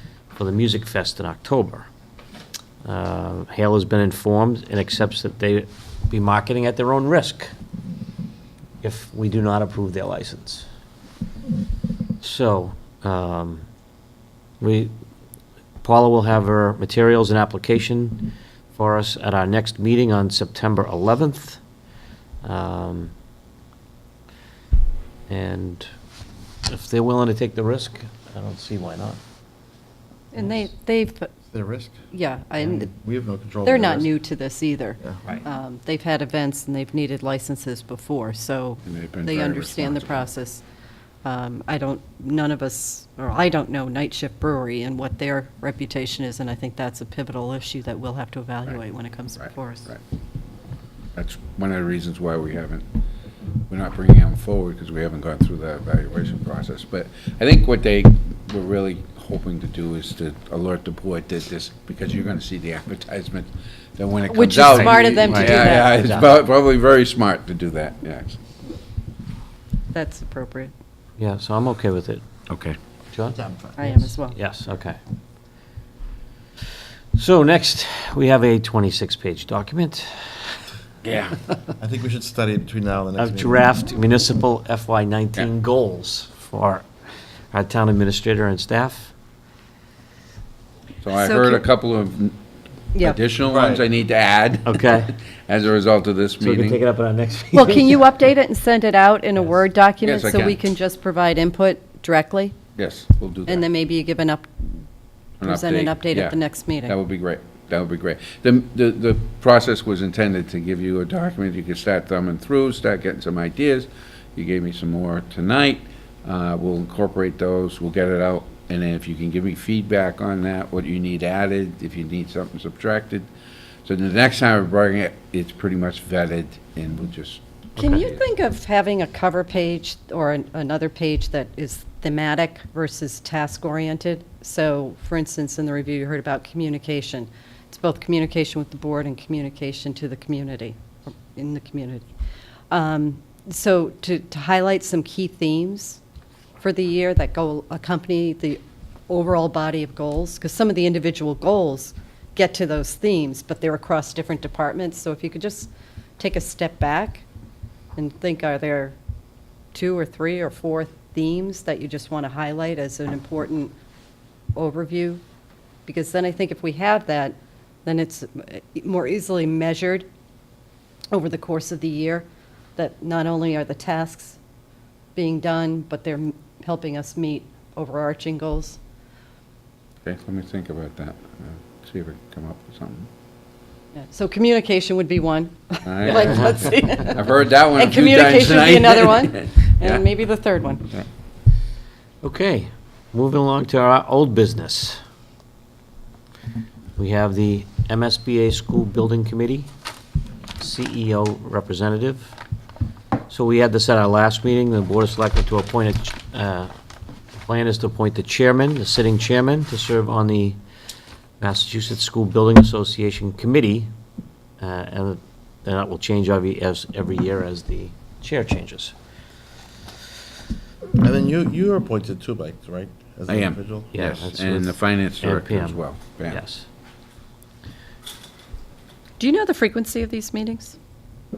for the Music Fest in October. Uh, Hale has been informed and accepts that they be marketing at their own risk if we do not approve their license. So, um, we, Paula will have her materials and application for us at our next meeting on September 11th. Um, And if they're willing to take the risk, I don't see why not. And they, they've, Their risk? yeah, and We have no control. they're not new to this either. Yeah. Right. Um, They've had events and they've needed licenses before, so And they've been they very understand the responsible. process. Um, I don't, none of us, or I don't know Night Shift Brewery and what their reputation is, and I think that's a pivotal issue that we'll have to evaluate when it comes Right, before us. right. That's one of the reasons why we haven't, we're not bringing them forward, because we haven't gone through the evaluation process. But I think what they were really hoping to do is to alert the board that this, because you're gonna see the advertisement, that when it Which is comes out. smart of them to do Yeah, that. Yeah, it's prob- probably very smart to do that, yes. That's appropriate. Yeah, so I'm okay with it. Okay. John? I am as well. Yes, okay. So next, we have a 26-page document Yeah. I think we should study it between now and the next of meeting. draft municipal FY19 Yeah. goals for our town administrator and staff. So I So heard a can- couple of Yeah. additional ones Right. I need to add. Okay. As a result of this So we can take meeting. it up at our next meeting. Well, can you update it and send it out in a Yes. Word document? Yes, I So we can. can just provide input directly? Yes, we'll do that. And then maybe you give an up, present an update yeah. at the next meeting? That would be great. That would be great. The, the, the process was intended to give you a document you could start thumbing through, start getting some ideas. You gave me some more tonight. Uh, we'll incorporate those, we'll get it out. And then if you can give me feedback on that, what you need added, if you need something subtracted. So the next time we bring it, it's pretty much vetted and we'll just. Can Okay. you think of having a cover page or an- another page that is thematic versus task-oriented? So, for instance, in the review, you heard about communication. It's both communication with the board and communication to the community, or in the community. Um, So to to highlight some key themes for the year that go accompany the overall body of goals, because some of the individual goals get to those themes, but they're across different departments. So if you could just take a step back and think, are there two or three or four themes that you just want to highlight as an important overview? Because then I think if we have that, then it's uh, more easily measured over the course of the year, that not only are the tasks being done, but they're m- helping us meet overarching goals. Okay, let me think about that. Uh, See if I can come up with something. Yeah, So communication would be one. All right. Like, let's see. I've heard that one a And few times communication would be tonight. another one, Yeah. and maybe the third one. Okay, moving along to our old business. We have the MSBA School Building Committee, CEO representative. So we had this at our last meeting, the Board of Selectmen to appoint, a ch- uh, the plan is to appoint the chairman, the sitting chairman, to serve on the Massachusetts School Building Association Committee, uh, and that will change every, as, every year as the chair changes. And then you, you are appointed too, Mike, right? As I an am, individual? Yeah, yes, that's and with- the finance And director as Pam, well. Pam. Yes. Do you know the frequency of these meetings?